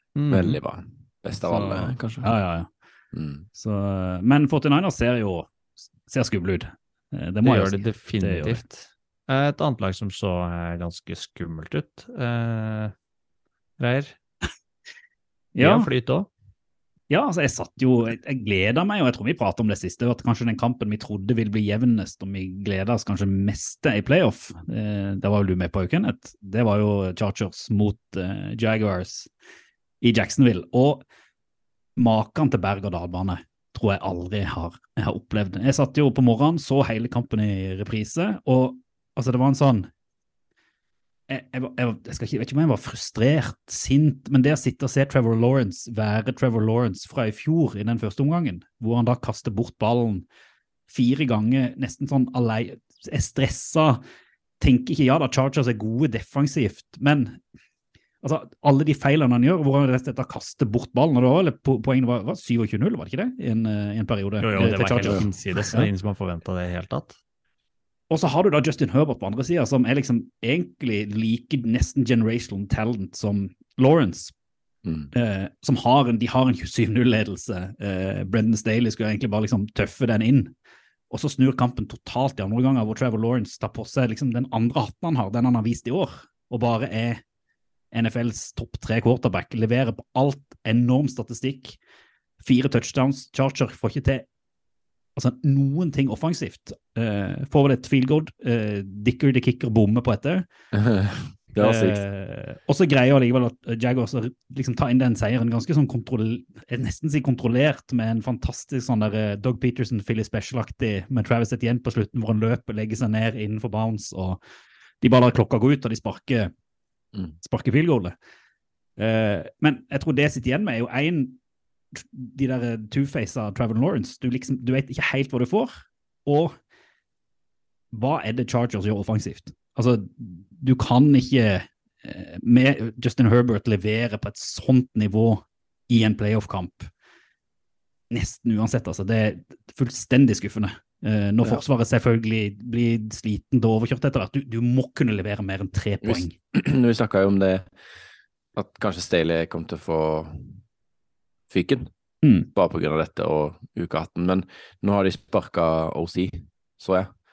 Mm. Veldig bra. Best av Så- alle, kanskje. Ja, ja, ja. Mm. Så, men 49ers ser jo ser skumle ut. Eh, Det Det gjør det definitivt. definitivt. gjør. Et annet lag som så eh, ganske skummelt ut, eh, Reier. Ja, har flyt òg. ja, altså jeg satt jo Jeg, jeg gleda meg, og jeg tror vi pratet om det siste, at kanskje den kampen vi trodde ville bli jevnest, og vi gleda oss kanskje mest i playoff, eh, det var jo du med på, Kenneth. Det var jo Chargers mot eh, Jaguars i Jacksonville. Og maken til berg-og-dal-bane tror jeg aldri har, jeg har opplevd. Jeg satt jo på morgenen, så hele kampen i reprise, og altså det var en sånn jeg, jeg, jeg, ikke, jeg vet ikke om jeg var frustrert, sint, men det å sitte og se Trevor Lawrence være Trevor Lawrence fra i fjor i den første omgangen, hvor han da kaster bort ballen fire ganger, nesten sånn alene, er stressa, tenker ikke ja da, Chargers er gode defensivt, men Altså, alle de feilene han gjør, hvor han rett og slett har bort ballen. og po- Poenget var, var 27-0, var det ikke det? I en, eh, en periode. Jo, jo, det var Chargers. helt innsides. Ja. ingen som har forventa det i det hele tatt. Og så har du da Justin Herbert på andre sida, som er liksom egentlig like nesten generational talent som Lawrence. Mm. Eh, som har en, de har en 27-0-ledelse. Eh, Brendan Staley skulle egentlig bare liksom tøffe den inn. Og så snur kampen totalt i andre ganger, hvor Trevor Lawrence tar på seg liksom den andre hatten han har, den han har vist i år, og bare er NFLs topp tre quarterback. Leverer på alt, enorm statistikk. Fire touchdowns. Charger får ikke til altså, noen ting offensivt. Uh, får vel et field goal. Uh, Dicker the kicker bommer på etter. Det var sykt. Uh, og så greier allikevel at Jaguars å liksom ta inn den seieren ganske sånn kontroll, nesten si kontrollert, med en fantastisk sånn der eh, Doug Peterson, Philly Special-aktig, med Travis Etienne på slutten, hvor han løper, legger seg ned innenfor bounce, og de bare lar klokka gå ut, og de sparker, Mm. sparker field goalet. Eh, men jeg tror det jeg sitter igjen med, er jo én de der eh, two-faca Travel Lawrence. Du, liksom, du vet ikke helt hva du får, og hva er det Chargers gjør offensivt? Altså, du kan ikke eh, med Justin Herbert levere på et sånt nivå i en playoff-kamp. Nesten uansett, altså. Det er fullstendig skuffende. Eh, når. Forsvaret selvfølgelig blir sliten og overkjørt etter hvert. Du, du må kunne levere mer enn tre poeng. Vi snakka jo om det at kanskje Staley kom til å få fyken Mm. bare av dette og uke 18, men nå har de sparka OC, så jeg.